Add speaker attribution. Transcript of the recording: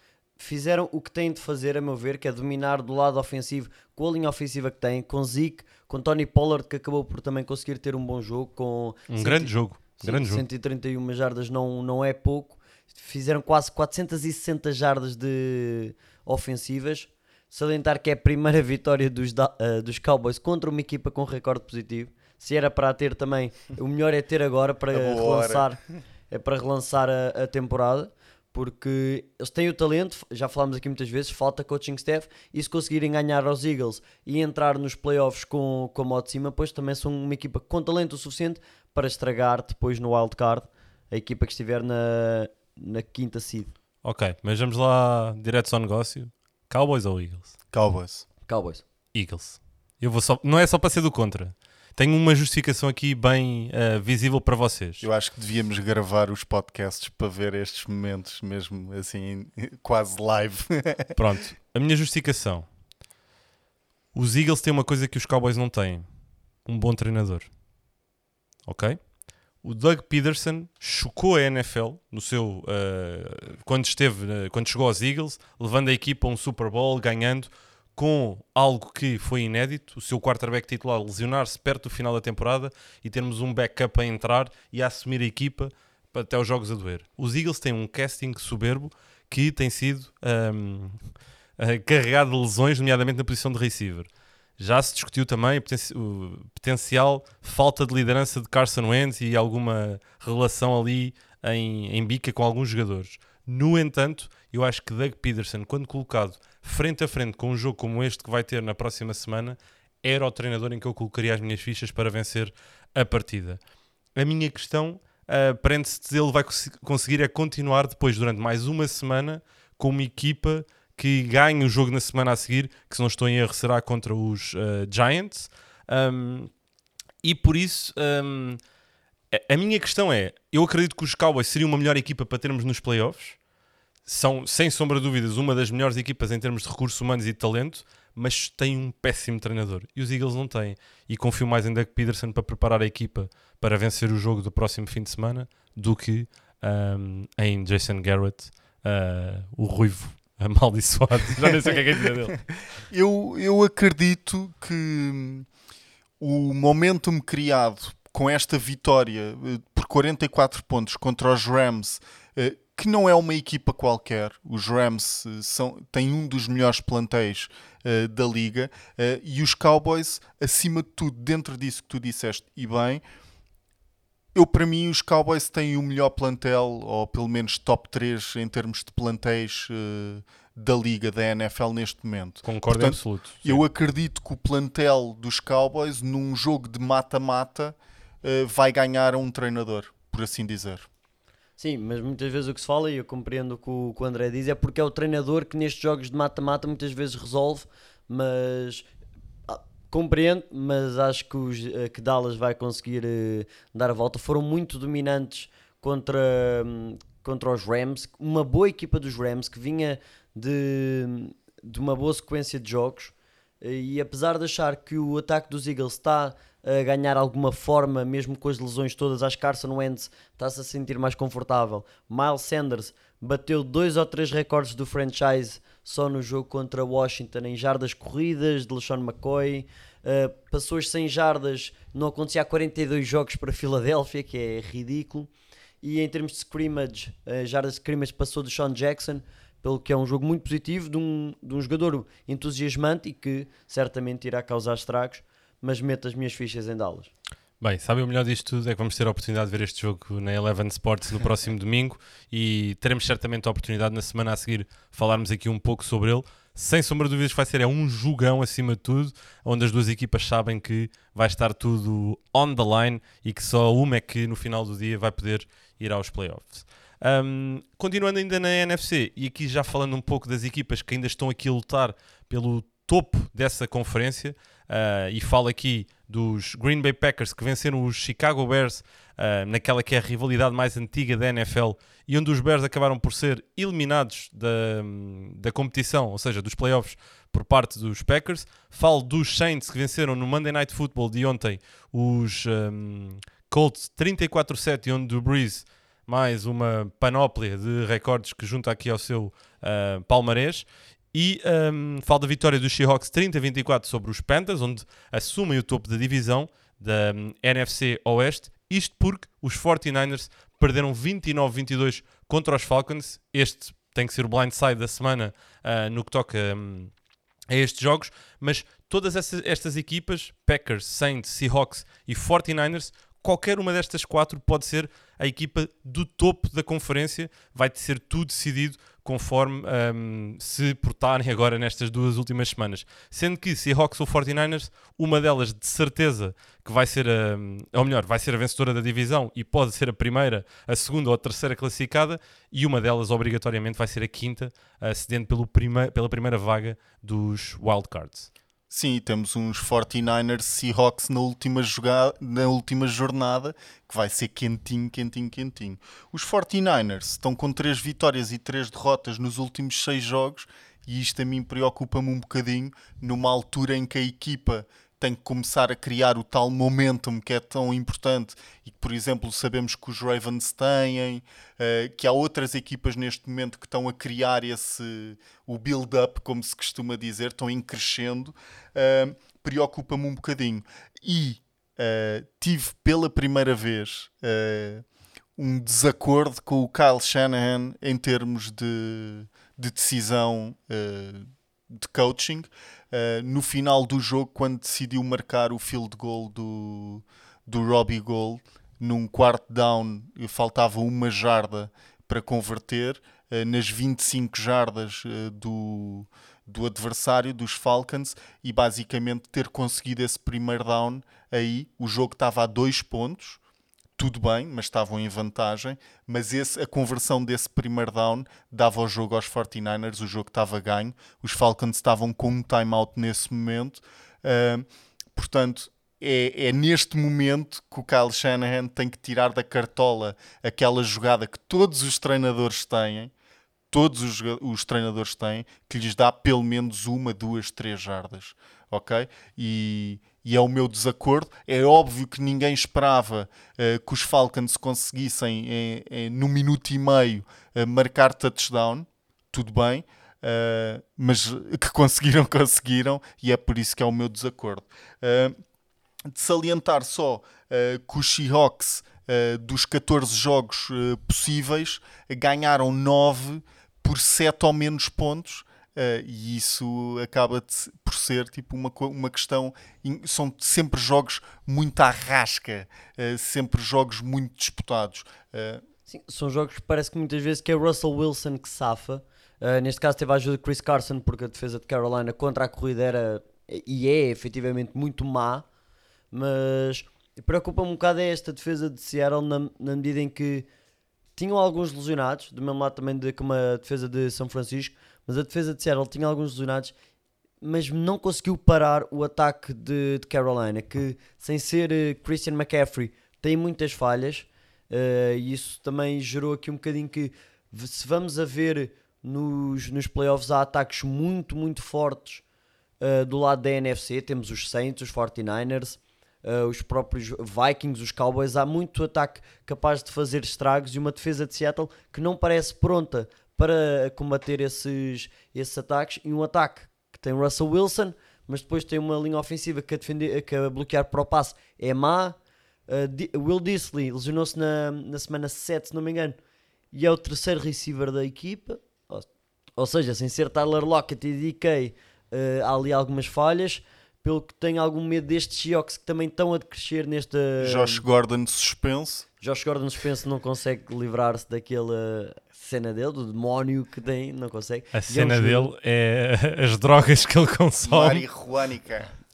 Speaker 1: fizeram o que têm de fazer, a meu ver, que é dominar do lado ofensivo com a linha ofensiva que têm, com Zeke, com Tony Pollard, que acabou por também conseguir ter um bom jogo. Com
Speaker 2: um cento... grande jogo. Sim, grande
Speaker 1: 131 jogo. jardas não, não é pouco. Fizeram quase 460 jardas de ofensivas. Salientar que é a primeira vitória dos, uh, dos Cowboys contra uma equipa com recorde positivo. Se era para ter também, o melhor é ter agora para relançar, é para relançar a, a temporada porque eles têm o talento, já falámos aqui muitas vezes, falta coaching staff e se conseguirem ganhar aos Eagles e entrar nos playoffs com, com a moto de cima, pois também são uma equipa com talento o suficiente para estragar depois no wildcard a equipa que estiver na, na quinta seed.
Speaker 2: Ok, mas vamos lá direto ao negócio. Cowboys ou Eagles?
Speaker 3: Cowboys.
Speaker 1: Cowboys.
Speaker 2: Eagles. Eu vou só, não é só para ser do contra tenho uma justificação aqui bem uh, visível para vocês.
Speaker 3: Eu acho que devíamos gravar os podcasts para ver estes momentos, mesmo assim, quase live.
Speaker 2: Pronto, a minha justificação. Os Eagles têm uma coisa que os Cowboys não têm: um bom treinador. Ok? O Doug Peterson chocou a NFL no seu uh, quando esteve uh, quando chegou aos Eagles, levando a equipa a um Super Bowl, ganhando com algo que foi inédito, o seu quarterback titular lesionar-se perto do final da temporada e termos um backup a entrar e a assumir a equipa até os jogos a doer. Os Eagles têm um casting soberbo que tem sido um, carregado de lesões, nomeadamente na posição de receiver. Já se discutiu também o, potencial falta de liderança de Carson Wentz e alguma relação ali em, em bica com alguns jogadores. No entanto, eu acho que Doug Peterson, quando colocado frente a frente com um jogo como este que vai ter na próxima semana, era o treinador em que eu colocaria as minhas fichas para vencer a partida. A minha questão uh, prende-se se ele vai cons conseguir é continuar depois, durante mais uma semana, com uma equipa que ganhe o jogo na semana a seguir, que se não estou em erro será contra os uh, Giants. Um, e por isso, um, a, minha questão é: eu acredito que os Cowboys seriam uma melhor equipa para termos nos playoffs são, sem sombra de dúvidas, uma das melhores equipas em termos de recursos humanos e de talento, mas tem um péssimo treinador. E os Eagles não têm. E confio mais em Doug Peterson para preparar a equipa para vencer o jogo do próximo fim de semana do que um, em Jason Garrett, uh, o ruivo amaldiçoado. Já nem sei o que é que é dizer dele.
Speaker 3: eu, eu acredito que o momentum criado com esta vitória eh, por 44 pontos contra os Rams eh, que não é uma equipa qualquer. Os Rams uh, são, têm um dos melhores plantéis uh, da liga uh, e os Cowboys, acima de tudo, dentro disso que tu disseste, e bem, eu para mim os Cowboys têm o melhor plantel, ou pelo menos top 3 em termos de plantéis da liga, da NFL neste momento.
Speaker 2: Concordo Portanto, absoluto. Sim.
Speaker 3: Eu acredito que o plantel dos Cowboys, num jogo de mata-mata, vai ganhar a um treinador, por assim dizer.
Speaker 1: Sim, mas muitas vezes o que se fala, e eu compreendo o que o, André diz, é porque é o treinador que nestes jogos de mata-mata muitas vezes resolve, mas ah, compreendo, mas acho que, os, eh, que Dallas vai conseguir uh, dar a volta. Foram muito dominantes contra, um, contra os Rams, uma boa equipa dos Rams que vinha de, de uma boa sequência de jogos. E apesar de achar que o ataque dos Eagles está a ganhar alguma forma, mesmo com as lesões todas. Acho que Carson Wentz está-se a sentir mais confortável. Miles Sanders bateu dois ou três recordes do franchise só no jogo contra Washington em jardas corridas de LeSean McCoy. Uh, passou as 100 jardas, não acontecia há 42 jogos para Filadélfia, que é ridículo. E em termos de scrimmage, uh, jardas de scrimmage passou do Sean Jackson, pelo que é um jogo muito positivo, de um, de um jogador entusiasmante e que certamente irá causar estragos mas meto as minhas fichas em Dallas.
Speaker 2: Bem, sabe o melhor disto tudo é que vamos ter a oportunidade de ver este jogo na Eleven Sports no próximo domingo e teremos certamente a oportunidade na semana a seguir falarmos aqui um pouco sobre ele. Sem sombra de dúvidas vai ser é um jogão acima de tudo, onde as duas equipas sabem que vai estar tudo on the line e que só uma é que no final do dia vai poder ir aos playoffs. Um, continuando ainda na NFC, e aqui já falando um pouco das equipas que ainda estão aqui a lutar pelo topo dessa conferência, Uh, e falo aqui dos Green Bay Packers que venceram os Chicago Bears uh, naquela que é a rivalidade mais antiga da NFL e onde os Bears acabaram por ser eliminados da, da competição, ou seja, dos playoffs por parte dos Packers. Falo dos Saints que venceram no Monday Night Football de ontem os um, Colts 34-7 onde o Breeze mais uma panóplia de recordes que junta aqui ao seu uh, palmarés e um, falo da vitória dos Seahawks 30-24 sobre os Panthers, onde assumem o topo da divisão da um, NFC Oeste. Isto porque os 49ers perderam 29-22 contra os Falcons. Este tem que ser o blindside da semana uh, no que toca um, a estes jogos. Mas todas essas, estas equipas, Packers, Saints, Seahawks e 49ers, qualquer uma destas quatro pode ser a equipa do topo da conferência. Vai ser tudo decidido conforme um, se portarem agora nestas duas últimas semanas. Sendo que Seahawks ou 49ers, uma delas de certeza que vai ser a, ou melhor, vai ser a vencedora da divisão e pode ser a primeira, a segunda ou a terceira classificada, e uma delas obrigatoriamente vai ser a quinta, cedendo pelo pela primeira vaga dos wildcards.
Speaker 3: Sim, temos uns 49ers Seahawks na última, jogada, na última jornada que vai ser quentinho, quentinho, quentinho. Os 49ers estão com 3 vitórias e 3 derrotas nos últimos 6 jogos e isto a mim preocupa-me um bocadinho numa altura em que a equipa tem que começar a criar o tal momentum que é tão importante e que, por exemplo, sabemos que os Ravens têm, uh, que há outras equipas neste momento que estão a criar esse o build-up, como se costuma dizer, estão em crescendo, uh, preocupa-me um bocadinho. E uh, tive pela primeira vez um desacordo com o Kyle Shanahan em termos de, de decisão de coaching uh, no final do jogo, quando decidiu marcar o field goal do, do Robbie Gold, num quarto down, faltava uma jarda para converter, uh, nas 25 jardas uh, do, do adversário, dos Falcons, e basicamente ter conseguido esse primeiro down aí, o jogo estava a dois pontos, tudo bem, mas estavam em vantagem. Mas esse, a conversão desse primeiro down dava o jogo aos 49ers, o jogo estava ganho. Os Falcons estavam com um timeout nesse momento. Uh, portanto, é, é, neste momento que o Kyle Shanahan tem que tirar da cartola aquela jogada que todos os treinadores têm, todos os, os treinadores têm, que lhes dá pelo menos uma, duas, três jardas. Ok? E e é o meu desacordo. É óbvio que ninguém esperava uh, que os Falcons conseguissem, em, em, no minuto e meio, uh, marcar touchdown. Tudo bem, uh, mas que conseguiram, conseguiram, e é por isso que é o meu desacordo. de salientar só que os Seahawks, dos 14 jogos possíveis, ganharam 9 por 7 ou menos pontos Uh, e isso acaba por ser tipo uma, uma questão. São sempre jogos muito à rasca, uh, sempre jogos muito disputados. Uh,
Speaker 1: Sim, são jogos que parece que muitas vezes que é Russell Wilson que safa. neste caso teve a ajuda de Chris Carson, porque a defesa de Carolina contra a corrida era e é efetivamente muito má, mas preocupa-me um bocado é esta defesa de Seattle na, na medida em que tinham alguns lesionados, do mesmo lado também de, como a defesa de São Francisco, mas a defesa de Seattle tinha alguns lesionados, mas não conseguiu parar o ataque de, de Carolina, que sem ser uh, Christian McCaffrey tem muitas falhas, uh, e isso também gerou aqui um bocadinho que se vamos a ver nos, nos playoffs há ataques muito, muito fortes uh, do lado da NFC, temos os Saints, os 49ers, Uh, os próprios Vikings, os Cowboys, há muito ataque capaz de fazer estragos e uma defesa de Seattle que não parece pronta para combater esses, esses ataques e um ataque que tem Russell Wilson, mas depois tem uma linha ofensiva que a, defender, que a bloquear para o passe é má. Uh, Will Disley lesionou-se na, na semana 7, se não me engano, e é o terceiro receiver da equipa. Ou, seja, sem ser Tyler Lockett e DK, uh, há ali algumas falhas pelo que tenho algum medo destes Seahawks que também estão a crescer nesta.
Speaker 3: Josh Gordon suspenso.
Speaker 1: Josh Gordon suspenso não consegue livrar-se daquela cena dele, do demónio que tem, não consegue.
Speaker 2: A e cena é um dele é as drogas que ele consome.
Speaker 3: Marihuanica.